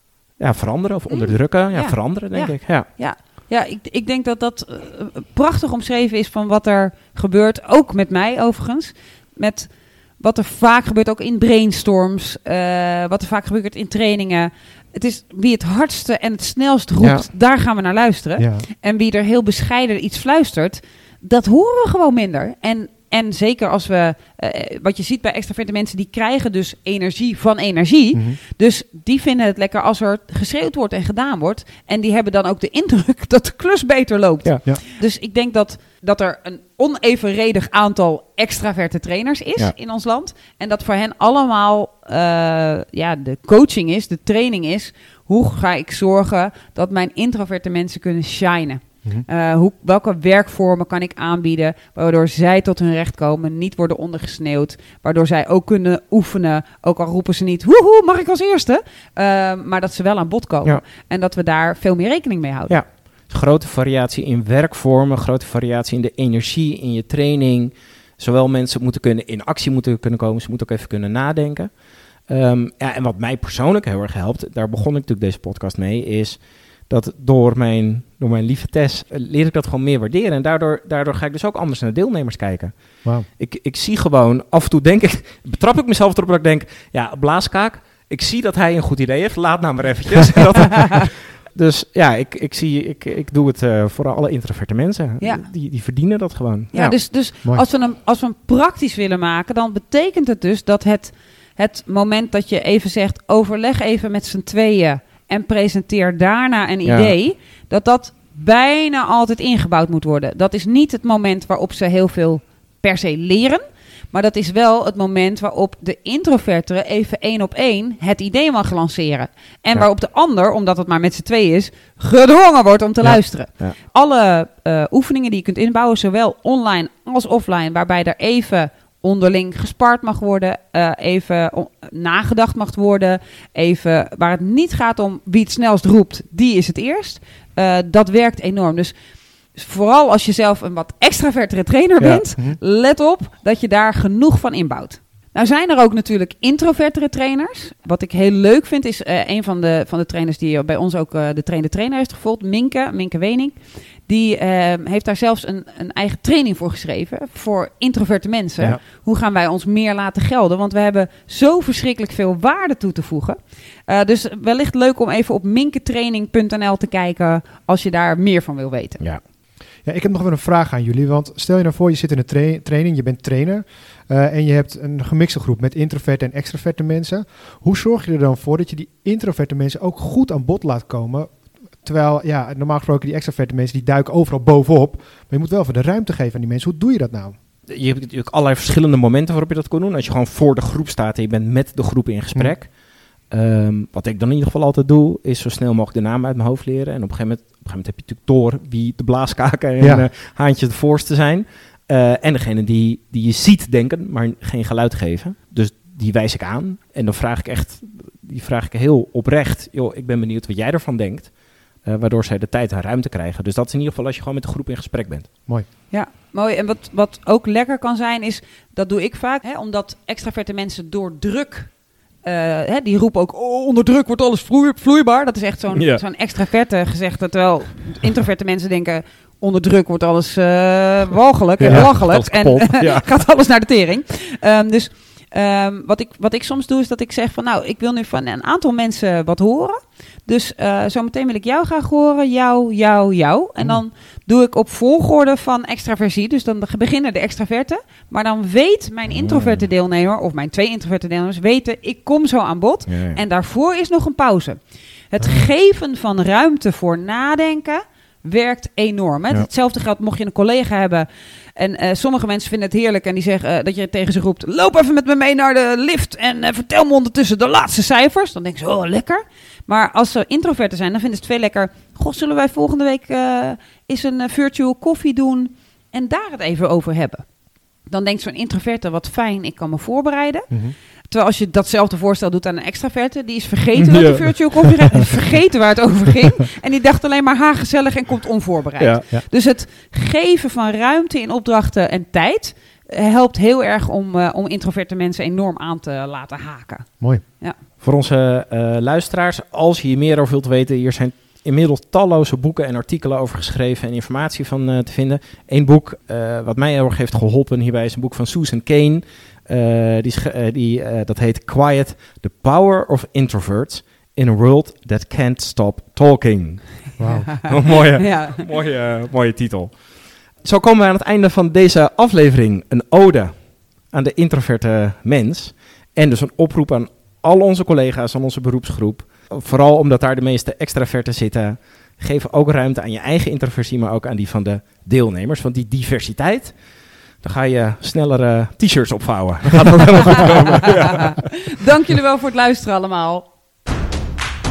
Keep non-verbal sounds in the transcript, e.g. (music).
ja, veranderen of Mm. onderdrukken. Ja, Ja. veranderen denk Ja. ik. Ja. Ja, ik, ik denk dat dat eh, prachtig omschreven is van wat er gebeurt. Ook met mij overigens. Met wat er vaak gebeurt ook in brainstorms. eh, wat er vaak gebeurt in trainingen. het is wie het hardste en het snelst roept, daar gaan we naar luisteren. Ja. En wie er heel bescheiden iets fluistert, dat horen we gewoon minder. En, en zeker als we, eh, wat je ziet bij extraverte mensen, die krijgen dus energie van energie. Mhm. Dus die vinden het lekker als er geschreeuwd wordt en gedaan wordt. En die hebben dan ook de indruk (laughs) dat de klus beter loopt. Ja. Ja. Dus ik denk dat, dat er een onevenredig aantal extraverte trainers is Ja. in ons land. En dat voor hen allemaal eh, ja, de coaching is, de training is. Hoe ga ik zorgen dat mijn introverte mensen kunnen shinen? Mhm. Eh, hoe, welke werkvormen kan ik aanbieden waardoor zij tot hun recht komen, niet worden ondergesneeuwd, waardoor zij ook kunnen oefenen, ook al roepen ze niet, woehoe, mag ik als eerste, Eh, maar dat ze wel aan bod komen Ja. en dat we daar veel meer rekening mee houden. Ja. Grote variatie in werkvormen, grote variatie in de energie, in je training. Zowel mensen moeten kunnen in actie moeten kunnen komen, ze moeten ook even kunnen nadenken. Ehm, ja, en wat mij persoonlijk heel erg helpt, daar begon ik natuurlijk deze podcast mee, is dat door mijn, door mijn lieve Tess eh, leer ik dat gewoon meer waarderen. En daardoor, daardoor ga ik dus ook anders naar de deelnemers kijken. Wauw. Ik, ik zie gewoon, af en toe denk ik, (laughs) betrap ik mezelf erop dat ik denk, ja, blaaskaak, ik zie dat hij een goed idee heeft, laat nou maar eventjes. (laughs) Dus ja, ik, ik, zie, ik, ik doe het eh, voor alle introverte mensen. Ja. Die, die verdienen dat gewoon. Ja, dus, dus Mooi. als, we hem, als we hem praktisch willen maken, dan betekent het dus dat het, het moment dat je even zegt, overleg even met z'n tweeën en presenteer daarna een Ja. idee, dat dat bijna altijd ingebouwd moet worden. Dat is niet het moment waarop ze heel veel per se leren. Maar dat is wel het moment waarop de introverte even één op één het idee mag lanceren. En Ja. waarop de ander, omdat het maar met z'n tweeën is, gedwongen wordt om te Ja. luisteren. Ja. Alle eh, oefeningen die je kunt inbouwen, zowel online als offline, waarbij er even onderling gespart mag worden, eh, even nagedacht mag worden, even waar het niet gaat om wie het snelst roept, die is het eerst. Eh, dat werkt enorm. Dus vooral als je zelf een wat extravertere trainer Ja. bent, Mhm. let op dat je daar genoeg van inbouwt. Nou zijn er ook natuurlijk introvertere trainers. Wat ik heel leuk vind is eh, een van de, van de trainers die bij ons ook eh, de trainer trainer heeft gevolgd, Minke, Minke Wening. Die eh, heeft daar zelfs een, een eigen training voor geschreven voor introverte mensen. Ja. Hoe gaan wij ons meer laten gelden? Want we hebben zo verschrikkelijk veel waarde toe te voegen. Dus wellicht leuk om even op minketraining.nl te kijken als je daar meer van wil weten. Ja. Ja, ik heb nog wel een vraag aan jullie. Want stel je nou voor, je zit in een tra- training, je bent trainer. eh, en je hebt een gemixte groep met introverte en extraverte mensen. Hoe zorg je er dan voor dat je die introverte mensen ook goed aan bod laat komen? Terwijl, ja, normaal gesproken die extraverte mensen, die duiken overal bovenop. Maar je moet wel even de ruimte geven aan die mensen. Hoe doe je dat nou? Je hebt natuurlijk allerlei verschillende momenten waarop je dat kan doen. Als je gewoon voor de groep staat en je bent met de groep in gesprek. Ehm, wat ik dan in ieder geval altijd doe, is zo snel mogelijk de naam uit mijn hoofd leren. En op een gegeven moment, op een gegeven moment heb je natuurlijk door wie de blaaskaken en Ja. eh, haantjes de voorste zijn. Eh, en degene die, die je ziet denken, maar geen geluid geven. Dus die wijs ik aan. En dan vraag ik echt, die vraag ik heel oprecht. Joh, ik ben benieuwd wat jij ervan denkt. Eh, waardoor zij de tijd en ruimte krijgen. Dus dat is in ieder geval als je gewoon met de groep in gesprek bent. Ja, mooi. En wat, wat ook lekker kan zijn, is dat doe ik vaak, hè, omdat extraverte mensen door druk. Eh, hè, die roepen ook, oh, onder druk wordt alles vloei- vloeibaar. Dat is echt zo'n Ja. zo'n extraverte gezegde. Terwijl introverte mensen denken, onder druk wordt alles eh walgelijk en Ja, belachelijk. En (laughs) ja. gaat alles naar de tering. Ehm, dus ehm, wat, ik, wat ik soms doe, is dat ik zeg van, nou, ik wil nu van een aantal mensen wat horen. Dus eh zometeen wil ik jou graag horen, jou, jou, jou. En Mm. dan doe ik op volgorde van extraversie. Dus dan beginnen de extraverten. Maar dan weet mijn introverte deelnemer, of mijn twee introverte deelnemers, weten, ik kom zo aan bod. En daarvoor is nog een pauze. Het geven van ruimte voor nadenken werkt enorm. Hè? Ja. Hetzelfde geldt mocht je een collega hebben. En eh, sommige mensen vinden het heerlijk en die zeggen eh, dat je tegen ze roept: loop even met me mee naar de lift en eh, vertel me ondertussen de laatste cijfers. Dan denken ze: oh, lekker. Maar als ze introverten zijn, dan vinden ze het veel lekker. Goh, zullen wij volgende week eens een virtual koffie doen en daar het even over hebben? Dan denkt zo'n introverte: wat fijn, ik kan me voorbereiden. Terwijl als je datzelfde voorstel doet aan een extraverte, die is vergeten dat Ja. de virtual gaat, (laughs) is vergeten waar het over ging. En die dacht alleen maar ha, gezellig en komt onvoorbereid. Ja. Ja. Dus het geven van ruimte in opdrachten en tijd eh, helpt heel erg om, eh, om introverte mensen enorm aan te laten haken. Mooi. Voor onze eh, luisteraars, als je hier meer over wilt weten, hier zijn inmiddels talloze boeken en artikelen over geschreven en informatie van eh, te vinden. Eén boek eh, wat mij heel erg heeft geholpen hierbij is een boek van Susan Kane. Eh, die, eh, die, eh, dat heet Quiet, The Power of Introverts. in a world that can't stop talking. Wauw. (laughs) Een mooie, Ja. mooie, mooie titel. Zo komen we aan het einde van deze aflevering. Een ode aan de introverte mens. En dus een oproep aan al onze collega's, aan onze beroepsgroep. Vooral omdat daar de meeste extraverten zitten. Geef ook ruimte aan je eigen introversie, maar ook aan die van de deelnemers. Want die diversiteit, dan ga je snellere t-shirts opvouwen. Dan gaat het helemaal (laughs) goed komen. Ja. (laughs) Dank jullie wel voor het luisteren allemaal.